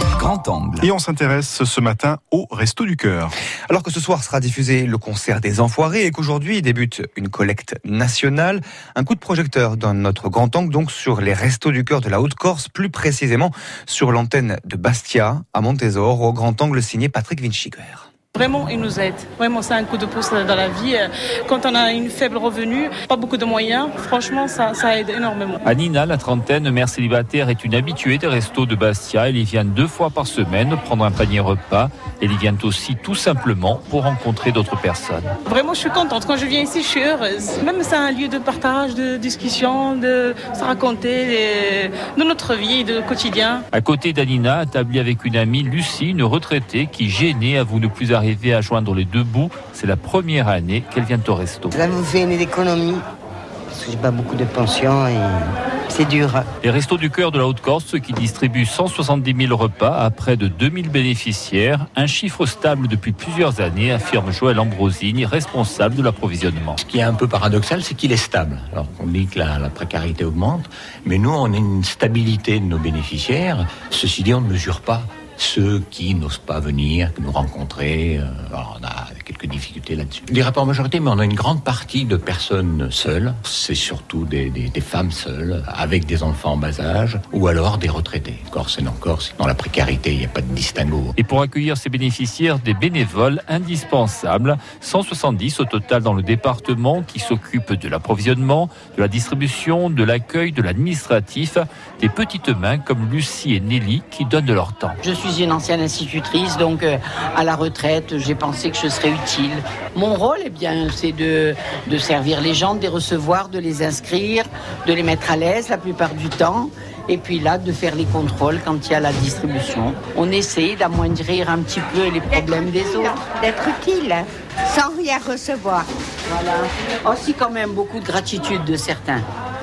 Grand Angle. Et on s'intéresse ce matin au Resto du Cœur. Alors que ce soir sera diffusé le concert des Enfoirés et qu'aujourd'hui débute une collecte nationale, un coup de projecteur dans notre grand angle donc sur les Restos du Cœur de la Haute-Corse, plus précisément sur l'antenne de Bastia à Montésor, au grand angle signé Patrick Vinciquer. Vraiment, il nous aide. Vraiment, c'est un coup de pouce dans la vie. Quand on a une faible revenu, pas beaucoup de moyens, franchement, ça, ça aide énormément. Anina, la trentaine, mère célibataire, est une habituée des restos de Bastia. Elle y vient deux fois par semaine prendre un panier repas. Elle y vient aussi tout simplement pour rencontrer d'autres personnes. Vraiment, je suis contente. Quand je viens ici, je suis heureuse. Même c'est un lieu de partage, de discussion, de se raconter de notre vie, de quotidien. À côté d'Anina, établie avec une amie, Lucie, une retraitée qui, gênée, avoue ne plus arriver à joindre les deux bouts. C'est la première année qu'elle vient au resto. Ça vous fait une économie parce que j'ai pas beaucoup de pensions et c'est dur. Les Restos du Cœur de la Haute-Corse qui distribuent 170 000 repas à près de 2000 bénéficiaires, un chiffre stable depuis plusieurs années, affirme Joël Ambrosini, responsable de l'approvisionnement. Ce qui est un peu paradoxal, c'est qu'il est stable. Alors on dit que la, la, précarité augmente, mais nous, on a une stabilité de nos bénéficiaires. Ceci dit, on ne mesure pas ceux qui n'osent pas venir nous rencontrer. A quelques difficultés là-dessus. Pas en majorité, mais on a une grande partie de personnes seules. C'est surtout des, des, des, femmes seules, avec des enfants en bas âge, ou alors des retraités. Corse et non Corse. Dans la précarité, il n'y a pas de distinguo. Et pour accueillir ces bénéficiaires, des bénévoles indispensables, 170 au total dans le département, qui s'occupent de l'approvisionnement, de la distribution, de l'accueil, de l'administratif, des petites mains comme Lucie et Nelly qui donnent de leur temps. Je suis une ancienne institutrice, donc euh, à la retraite, j'ai pensé que je serais utile. Mon rôle, eh bien, c'est de, de servir les gens, de les recevoir, de les inscrire, de les mettre à l'aise la plupart du temps. Et puis là, de faire les contrôles quand il y a la distribution. On essaie d'amoindrir un petit peu les problèmes des autres. D'être utile, sans rien recevoir. Voilà. Aussi quand même beaucoup de gratitude de certains.